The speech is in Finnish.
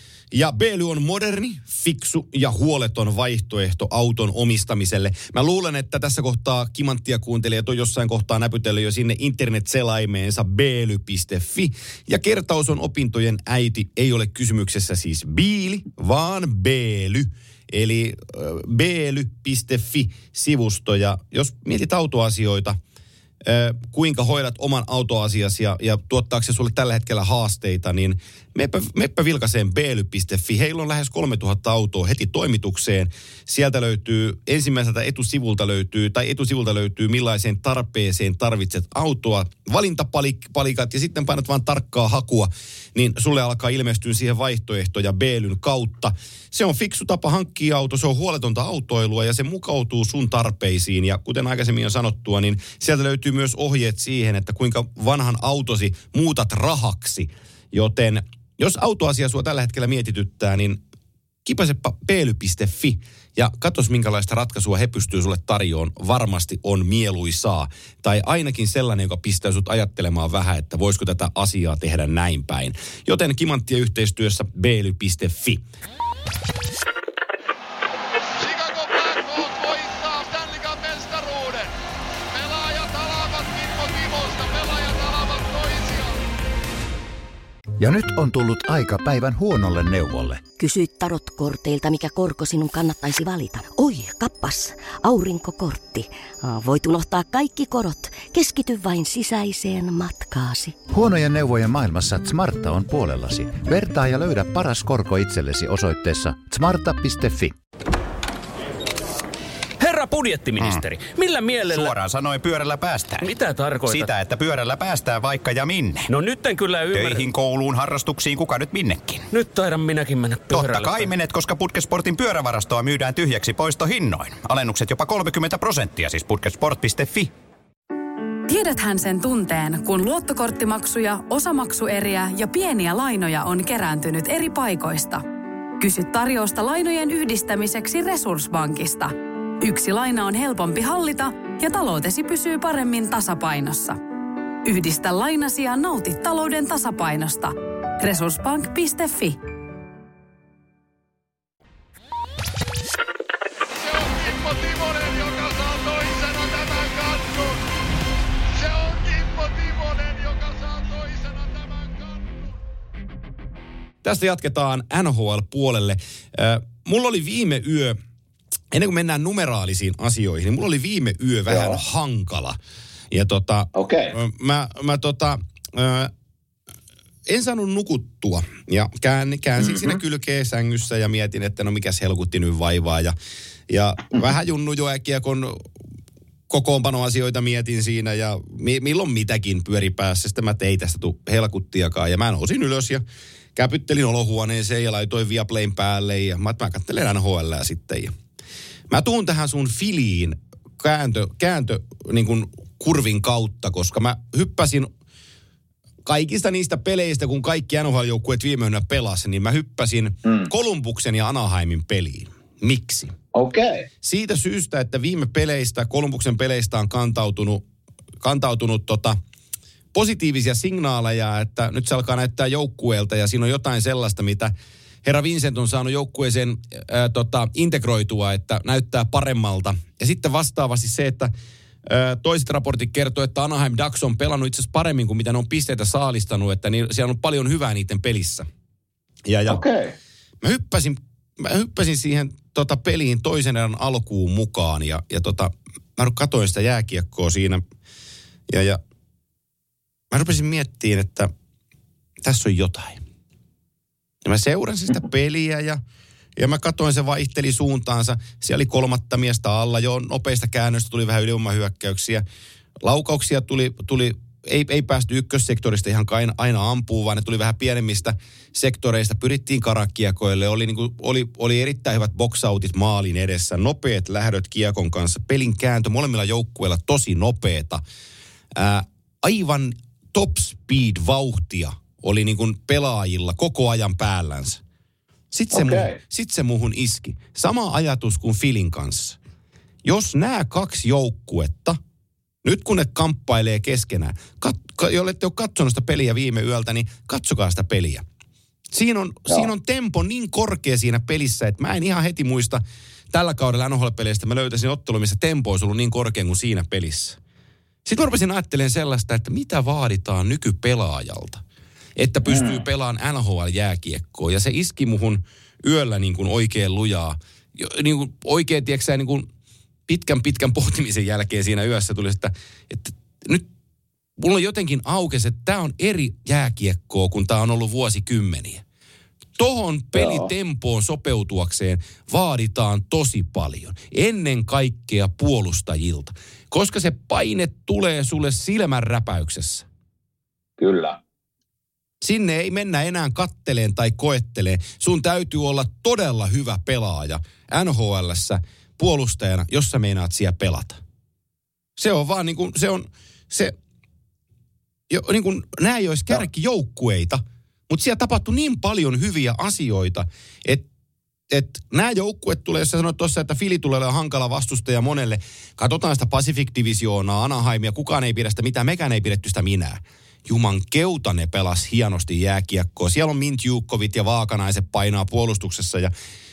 Ja Beely on moderni, fiksu ja huoleton vaihtoehto auton omistamiselle. Mä luulen, että tässä kohtaa kimanttia kuuntelijat on jossain kohtaa näpytellyt jo sinne internet-selaimeensa beely.fi. Ja kertaus on opintojen äiti. Ei ole kysymyksessä siis biili, vaan Beely. Eli beely.fi-sivusto. Ja jos mietit autoasioita, kuinka hoidat oman autoasiasi ja, ja tuottaako se sulle tällä hetkellä haasteita, niin meppä, meppä vilkaiseen beely.fi. Heillä on lähes 3000 autoa heti toimitukseen. Sieltä löytyy, ensimmäiseltä etusivulta löytyy, tai etusivulta löytyy millaiseen tarpeeseen tarvitset autoa. Valintapalikat ja sitten painat vaan tarkkaa hakua, niin sulle alkaa ilmestyä siihen vaihtoehtoja Beelyn kautta. Se on fiksu tapa hankkia auto, se on huoletonta autoilua ja se mukautuu sun tarpeisiin. Ja kuten aikaisemmin jo sanottua, niin sieltä löytyy myös ohjeet siihen, että kuinka vanhan autosi muutat rahaksi. Joten jos autoasia sua tällä hetkellä mietityttää, niin kipasepa peely.fi ja katos minkälaista ratkaisua he pystyy sulle tarjoon. Varmasti on mieluisaa. Tai ainakin sellainen, joka pistää sut ajattelemaan vähän, että voisiko tätä asiaa tehdä näin päin. Joten kimanttia yhteistyössä peely.fi. Ja nyt on tullut aika päivän huonolle neuvolle. Kysyit tarotkorteilta, mikä korko sinun kannattaisi valita. Oi, kappas, aurinkokortti. Voit unohtaa kaikki korot. Keskity vain sisäiseen matkaasi. Huonojen neuvojen maailmassa Smarta on puolellasi. Vertaa ja löydä paras korko itsellesi osoitteessa smarta.fi. Budjettiministeri, millä mielellä... Suoraan sanoen pyörällä päästään. Mitä tarkoitat? Sitä, että pyörällä päästään vaikka ja minne. No nyt en kyllä ymmärrä. Töihin, kouluun, harrastuksiin, kuka nyt minnekin. Nyt taidan minäkin mennä pyörällä. Totta kai menet, koska Putkesportin pyörävarastoa myydään tyhjäksi poistohinnoin. Alennukset jopa 30 prosenttia, siis putkesport.fi. Tiedäthän sen tunteen, kun luottokorttimaksuja, osamaksueriä ja pieniä lainoja on kerääntynyt eri paikoista. Kysy tarjousta lainojen yhdistämiseksi Resurssbankista. Yksi laina on helpompi hallita ja taloutesi pysyy paremmin tasapainossa. Yhdistä lainasi ja nauti talouden tasapainosta. Resurssbank.fi Se on Kimmo Timonen, joka saa toisena tämän kannun. Se on Kimmo Timonen, joka saa toisena tämän kannun. Tästä jatketaan NHL-puolelle. Äh, mulla oli viime yö, ennen kuin mennään numeraalisiin asioihin, niin mulla oli viime yö vähän Joo. hankala. Ja tota, ö, mä, mä tota, ö, en saanut nukuttua. Ja käänsin, käänsin mm-hmm. siinä kylkeä sängyssä ja mietin, että no mikäs helkutti nyt vaivaa. Ja, ja mm-hmm. vähän junnu kun kokoonpanoasioita mietin siinä ja mi- milloin mitäkin pyöri päässä. Sitten mä tein tästä tu- helkuttiakaan ja mä nousin ylös ja käpyttelin olohuoneeseen ja laitoin Viaplayn päälle ja mä, mä katselen NHL sitten. Ja mä tuun tähän sun filiin kääntö, kääntö niin kuin kurvin kautta, koska mä hyppäsin kaikista niistä peleistä, kun kaikki NHL-joukkueet viime yönä pelasi, niin mä hyppäsin mm. Kolumbuksen ja Anaheimin peliin. Miksi? Okei. Okay. Siitä syystä, että viime peleistä, Kolumbuksen peleistä on kantautunut, kantautunut tota, positiivisia signaaleja, että nyt se alkaa näyttää joukkueelta ja siinä on jotain sellaista, mitä herra Vincent on saanut joukkueeseen ää, tota, integroitua, että näyttää paremmalta. Ja sitten vastaavasti se, että ää, toiset raportit kertoo, että Anaheim Ducks on pelannut itse asiassa paremmin kuin mitä ne on pisteitä saalistanut, että niin, siellä on paljon hyvää niiden pelissä. Ja, ja okay. mä hyppäsin, mä hyppäsin siihen tota, peliin toisen erän alkuun mukaan ja, ja tota, mä katsoin sitä jääkiekkoa siinä ja, ja mä rupesin miettimään, että tässä on jotain. Ja mä seurasin sitä peliä ja, ja mä katsoin, se vaihteli suuntaansa. Siellä oli kolmatta miestä alla, jo nopeista käännöistä tuli vähän ylivoimahyökkäyksiä. Laukauksia tuli, tuli ei, ei päästy ykkössektorista ihan aina, aina ampuu, vaan ne tuli vähän pienemmistä sektoreista. Pyrittiin karakiekoille, oli, niin kuin, oli, oli erittäin hyvät boxautit maalin edessä, nopeat lähdöt kiekon kanssa, pelin kääntö molemmilla joukkueilla tosi nopeeta. Ää, aivan top speed vauhtia oli niin kuin pelaajilla koko ajan päällänsä. Sitten se, okay. mu, sit se muhun iski. Sama ajatus kuin Filin kanssa. Jos nämä kaksi joukkuetta, nyt kun ne kamppailee keskenään, kat, jolle ette ole katsonut sitä peliä viime yöltä, niin katsokaa sitä peliä. Siinä on, siinä on tempo niin korkea siinä pelissä, että mä en ihan heti muista tällä kaudella NHL-peleistä, mä löytäisin ottelu, missä tempo olisi ollut niin korkea kuin siinä pelissä. Sitten mä rupesin ajattelemaan sellaista, että mitä vaaditaan nykypelaajalta, että pystyy mm. pelaamaan NHL-jääkiekkoa. Ja se iski muhun yöllä niin kuin oikein lujaa. Niin kuin oikein, tiedätkö niin kuin pitkän pitkän pohtimisen jälkeen siinä yössä tuli, että, että nyt mulla on jotenkin aukesi, että tämä on eri jääkiekkoa, kun tämä on ollut vuosikymmeniä. Tohon pelitempoon sopeutuakseen vaaditaan tosi paljon. Ennen kaikkea puolustajilta. Koska se paine tulee sulle silmänräpäyksessä. Kyllä. Sinne ei mennä enää katteleen tai koetteleen. Sun täytyy olla todella hyvä pelaaja NHLssä puolustajana, jos sä meinaat siellä pelata. Se on vaan niin kuin, se on, se, jo, niin kuin, nämä ei olisi kärkijoukkueita, mutta siellä tapahtui niin paljon hyviä asioita, että et nämä joukkueet tulee, jos sä sanoit tuossa, että Fili tulee olemaan hankala vastustaja monelle. Katsotaan sitä Pacific Divisioonaa, Anaheimia, kukaan ei pidä sitä mitään, mekään ei pidetty sitä minä. Juman keuta ne pelas hienosti jääkiekkoa. Siellä on Mint Jukkovit ja Vaakanaiset painaa puolustuksessa ja,